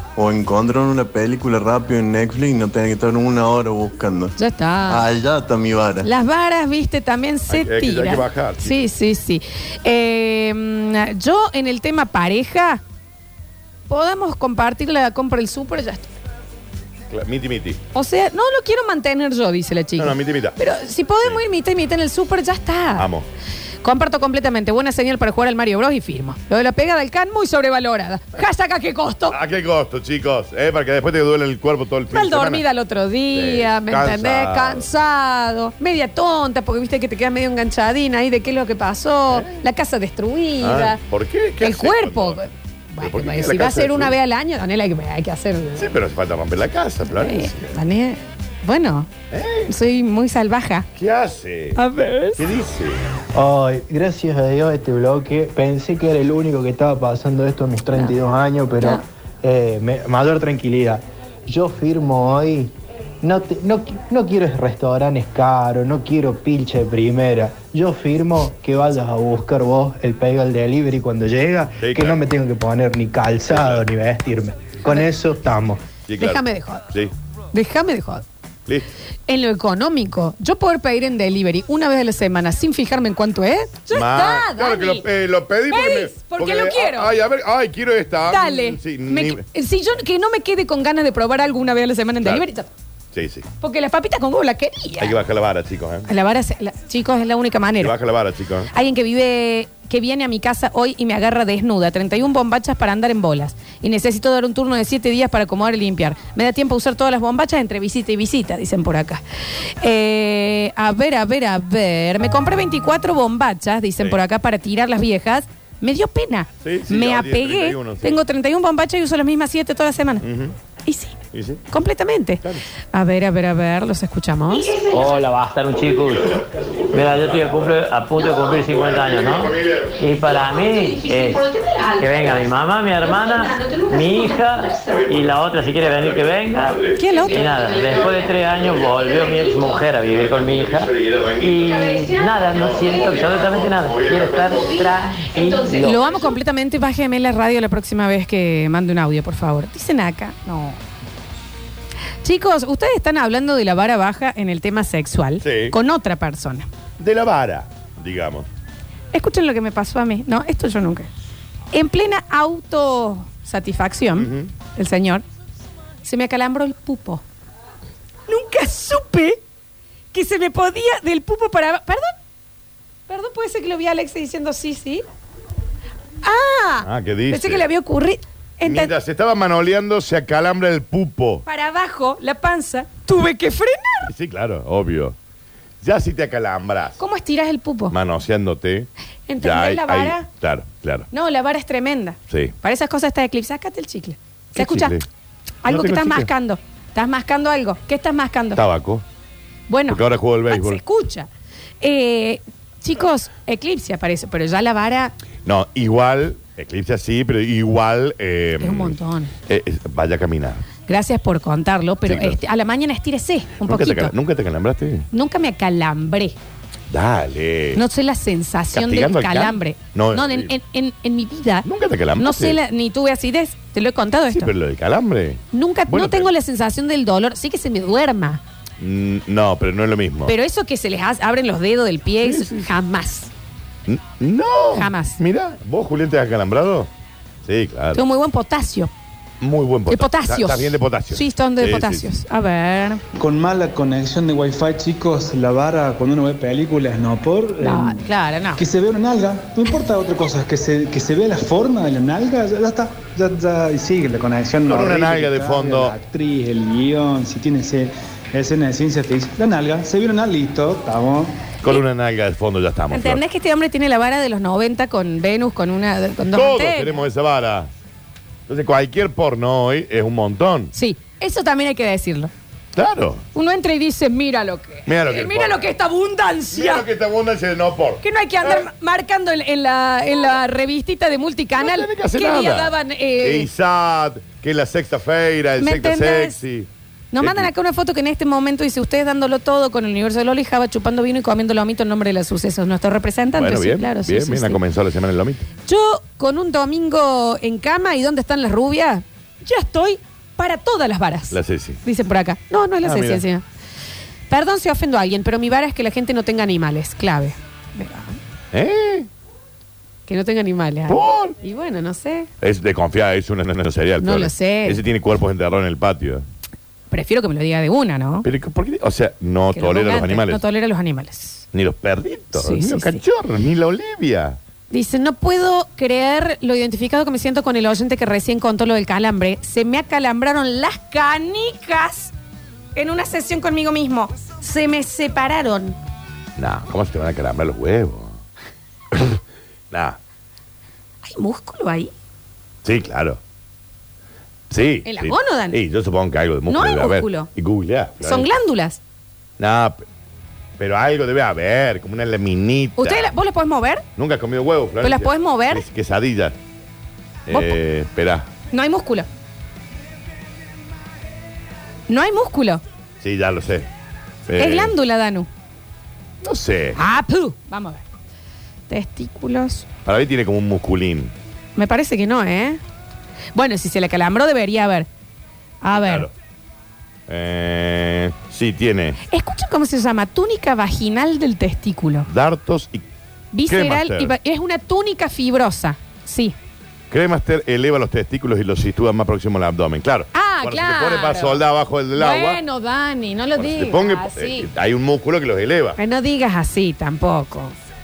o encontrar una película rápido en Netflix y no tener que estar una hora buscando. Ya está. Allá está mi vara. Las varas, viste, también se Hay que- hay que- hay que tiran. bajar, Sí, sí, sí. Eh, mm, yo en el tema pareja, podamos compartir la compra del súper, ya está. Cla- Miti, miti. O sea, no lo quiero mantener yo, dice la chica. No, no, miti, mita. Pero si podemos ir mitad y mitad en el súper, ya está. Vamos. Comparto completamente. Buena señal para jugar al Mario Bros. y firmo. Lo de la pega del can, muy sobrevalorada. Hashtag a qué costo. ¿A qué costo, chicos? ¿Eh? Para que después te duele el cuerpo todo el fin de Mal semana. dormida el otro día, Sí, ¿me cansado. entendés? Cansado, media tonta, porque viste que te quedas medio enganchadina ahí de qué es lo que pasó, la casa destruida. ¿Eh? Ah, ¿por qué? ¿Qué el haces cuerpo. cuando- Bueno, por qué queda si la va a casa ser una destruida? vez al año, Daniel, hay que, hay que hacer. Sí, pero hace falta romper la casa, Eh, Florencia. Daniel, bueno, ¿Eh? soy muy salvaja. ¿Qué hace? A ver. ¿Qué dice? Ay, gracias a Dios este bloque. Pensé que era el único que estaba pasando esto en mis 32 años, pero No. eh, me- mayor tranquilidad. Yo firmo hoy. No, te- no, qui- no quiero restaurantes caros, no quiero pilcha de primera. Yo firmo que vayas a buscar vos el pega al delivery cuando llega, Sí, que claro. no me tengo que poner ni calzado ni vestirme. Con eso estamos. Sí, claro. Déjame de joder. Sí, Déjame de joder. listo. En lo económico, yo poder pedir en delivery una vez a la semana sin fijarme en cuánto es, ya Ma- está, Claro Dani. que lo, eh, lo pedí porque, me- Pedís, porque lo quiero. Ay, a ver, ay, quiero esta. Mm, Dale. Sí, Me- ni- si yo que no me quede con ganas de probar algo una vez a la semana en Claro. delivery, ya- sí, sí. porque las papitas con huevo la quería. Hay que bajar la vara, chicos. ¿eh? La vara, se- la- chicos, es la única Hay que manera. bajar la vara, chicos. ¿eh? Alguien que vive, que viene a mi casa hoy y me agarra desnuda, 31 bombachas para andar en bolas. Y necesito dar un turno de 7 días para acomodar y limpiar. Me da tiempo a usar todas las bombachas entre visita y visita, dicen por acá. Eh, a ver, a ver, a ver. Me compré 24 bombachas, dicen Sí. por acá, para tirar las viejas. Me dio pena. Sí, sí, me ahora tiene apegué. 31, sí. Tengo 31 bombachas y uso las mismas 7 toda la semana. Ujú. Y sí. ¿Y sí? Completamente. Claro. A ver, a ver, a ver, los escuchamos. Hola, bastaron chicos. Mira, yo estoy a, cumple- a punto de cumplir 50 años, ¿no? Y para mí es que venga mi mamá, mi hermana, mi hija y la otra, si quiere venir, que venga. ¿Quién es la Y otra? nada, después de tres años volvió mi ex mujer a vivir con mi hija y nada, no siento absolutamente nada. Quiero estar tranquilo. Lo amo completamente. Bájeme la radio la próxima vez que mande un audio, por favor. Dicen acá. No. Chicos, ustedes están hablando de la vara baja en el tema sexual Sí. con otra persona. De la vara, digamos. Escuchen lo que me pasó a mí. No, esto yo nunca. En plena autosatisfacción, el señor se me acalambró el pupo. Nunca supe que se me podía del pupo para. ab- ¿Perdón? ¿Perdón? ¿Puede ser que lo vi a Alexa diciendo sí, sí? Ah, Ah, ¿qué dice? Pensé que le había ocurrido. Enten- Mientras se estaba manoleando, se acalambra el pupo. Para abajo, la panza. Tuve que frenar. Sí, claro, obvio. Ya si te acalambras ¿Cómo estiras el pupo? manoseándote. ¿Entendés ya hay- la hay- vara? claro, claro. No, la vara es tremenda. Sí. Para esas cosas está Eclipse. Sácate el chicle. ¿Se ¿Qué escucha? chicle? Algo No que tengo estás chicle. mascando. Estás mascando algo. ¿Qué estás mascando? Tabaco. Bueno. ah, Porque ahora juego al béisbol. Se escucha. Eh, chicos, Eclipse aparece, pero ya la vara. No, igual, eclipse sí, pero igual. eh, Es un montón. eh, eh, vaya a caminar. Gracias por contarlo, pero Sí, claro. este, a la mañana estírese un ¿Nunca te, poquito. acal- ¿Nunca te acalambraste? Nunca me acalambré. Dale. No sé la sensación Eh, ¿Castigando del al can? calambre. No, No, en, eh, en- en- en mi vida. ¿Nunca te acalambraste? No sé, la- ni tuve acidez. Te lo he contado Sí, esto. pero lo del calambre. Nunca, Bueno, no tengo pero- la sensación del dolor. Sí que se me duerma. Mm, No, pero no es lo mismo. Pero eso que se les hace- abren los dedos del pie, eso- jamás. N- No. Jamás. Mira, vos, Julián, te has acalambrado. Sí, Tengo claro. muy buen potasio. Muy buen De potasio. potasios. Está- está bien de potasio. Sí, son de Sí, sí, potasios. sí. A ver. Con mala conexión de wifi, chicos, la vara cuando uno ve películas, no por... No, eh, claro, no. Que se vea una nalga, no importa otra cosa, que se, que se vea la forma de la nalga, ya, ya está, ya, ya, y sigue la conexión. Con una horrible nalga que de cambia fondo. La actriz, el guión, si tiene ese, escena de ciencia ficción, la nalga, se vio una nalga, listo, estamos. Con una nalga de fondo ya estamos. ¿Entendés que este hombre tiene la vara de los 90 con Venus, con una. Con dos Todos antenas? tenemos esa vara. Entonces, cualquier porno hoy es un montón. Sí, eso también hay que decirlo. Claro. Uno entra y dice, mira lo que. Mira lo que- eh, mira lo que esta abundancia. Mira lo que Ah. esta abundancia de no por. Que no hay que andar ma- marcando en, en la, en la revistita de multicanal No tenés que hacer qué día nada. daban. eh, Que ISAT, que la sexta feira, el ¿Me sexta entendés? sexy. Nos Eh, mandan acá una foto que en este momento dice ustedes dándolo todo con el universo de Lola y Java chupando vino y comiendo lomito en nombre de los sucesos. Nuestro representante, Bueno, sí, bien, claro, sí, bien, sí, bien, ha sí. comenzado la semana en Lomito. Yo con un domingo en cama y dónde están las rubias, ya estoy para todas las varas. La Ceci. Dicen por acá. No, no es la Ah, Ceci mira. encima. Perdón si ofendo a alguien, pero mi vara es que la gente no tenga animales, clave. ¿Eh? Que no tenga animales. ¿ah? ¿Por? Y bueno, no sé. Es de confiar, es una nana serial. No Flores. lo sé. Ese tiene cuerpos enterrados en el patio. Prefiero que me lo diga de una, ¿no? Pero, ¿por qué? O sea, no Que lo tolera ponga a los antes. animales. No tolera los animales. ni los perritos, Sí, ni sí, los sí. cachorros, ni la Olivia. Dice, no puedo creer lo identificado que me siento con el oyente que recién contó lo del calambre. Se me acalambraron las canicas en una sesión conmigo mismo. Se me separaron. No, ¿cómo se te van a calambrar los huevos? nah, ¿Hay músculo ahí? sí, claro. Sí. ¿En la sí. gónodan? Sí, yo supongo que algo de músculo No hay debe haber. músculo. Y googleá. Son glándulas. No, pero algo debe haber, como una laminita. ¿Usted la- ¿Vos las podés mover? Nunca has comido huevos, Florencia. las podés mover? Es quesadilla. Vos- Eh, esperá. No hay músculo. No hay músculo. Sí, ya lo sé. Eh, Es glándula, Danu. No sé. Ah, pu. Vamos a ver. Testículos. Para mí tiene como un musculín. Me parece que no, ¿eh? Bueno, si se le calambró debería haber. A ver. Claro. Eh, sí, tiene Escuchen cómo se llama. Túnica vaginal del testículo. dartos y Visceral. Cremaster. y va- es una túnica fibrosa. Sí. Cremaster eleva los testículos y los sitúa más próximo al abdomen. Claro. Ah, Cuando claro. Se te pone para soldar abajo del, del agua. Bueno, Dani, no lo cuando se te digas ponga, así. eh, hay un músculo que los eleva. Eh, no digas así tampoco.